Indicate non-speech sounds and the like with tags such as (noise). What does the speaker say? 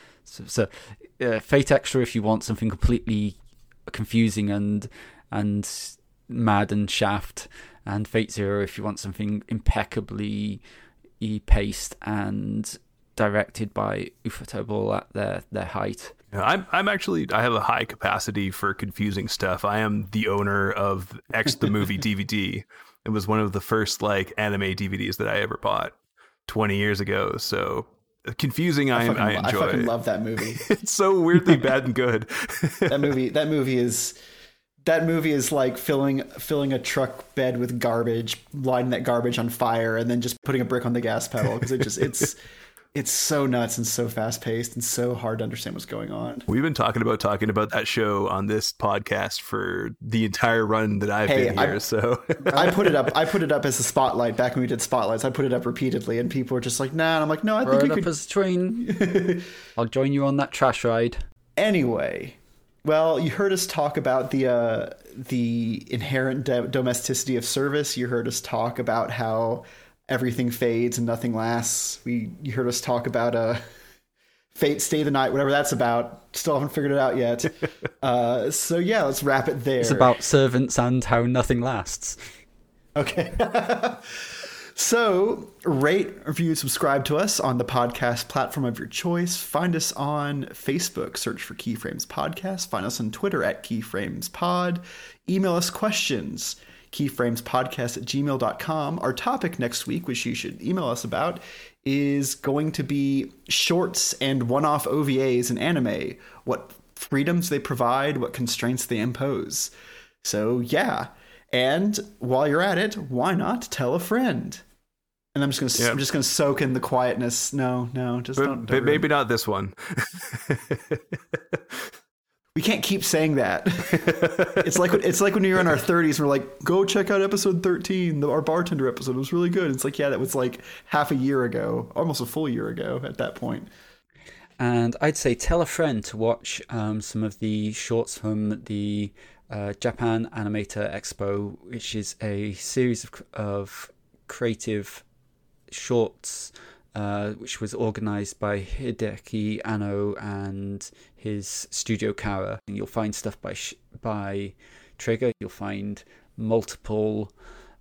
So, so uh, Fate Extra, if you want something completely confusing and and mad and shaft, and Fate Zero, if you want something impeccably paced and directed by Ufotable at their their height. Yeah, I'm I'm actually I have a high capacity for confusing stuff. I am the owner of X the movie (laughs) DVD. It was one of the first like anime DVDs that I ever bought 20 years ago. So confusing I, fucking, I lo- enjoy. fucking love that movie. (laughs) it's so weirdly bad and good. (laughs) that movie that movie is that movie is like filling filling a truck bed with garbage, lighting that garbage on fire, and then just putting a brick on the gas pedal because it just it's it's so nuts and so fast paced and so hard to understand what's going on. We've been talking about talking about that show on this podcast for the entire run that I've Hey, been I- here. so (laughs) I put it up. (laughs) I put it up as a spotlight back when we did spotlights. I put it up repeatedly, and people were just like, "Nah." And I'm like, "No, I Throw think it you could." as a train. (laughs) I'll join you on that trash ride. Anyway, well, you heard us talk about the uh, the inherent do- domesticity of service. You heard us talk about how everything fades and nothing lasts. We you heard us talk about uh, (laughs) fate, stay the night, whatever that's about. Still haven't figured it out yet. (laughs) uh, so yeah, let's wrap it there. It's about servants and how nothing lasts. Okay. (laughs) so, rate, review, subscribe to us on the podcast platform of your choice. Find us on Facebook, search for Keyframes Podcast. Find us on Twitter at Keyframes Pod. Email us questions, keyframespodcast at gmail.com. Our topic next week, which you should email us about, is going to be shorts and one off OVAs in anime. What freedoms they provide, what constraints they impose. So, yeah. And while you're at it, why not tell a friend? And I'm just gonna Yeah. I'm just gonna soak in the quietness. No, no, just But, don't. don't maybe not this one. (laughs) we can't keep saying that. it's like it's like when you're in our 30s, we're like, go check out episode 13, the, our bartender episode It was really good. It's like, yeah, that was like half a year ago, almost a full year ago at that point. And I'd say tell a friend to watch um, some of the shorts from the uh, Japan Animator Expo, which is a series of, of creative shorts uh, which was organized by Hideaki Anno and his studio Khara. And you'll find stuff by by Trigger. You'll find multiple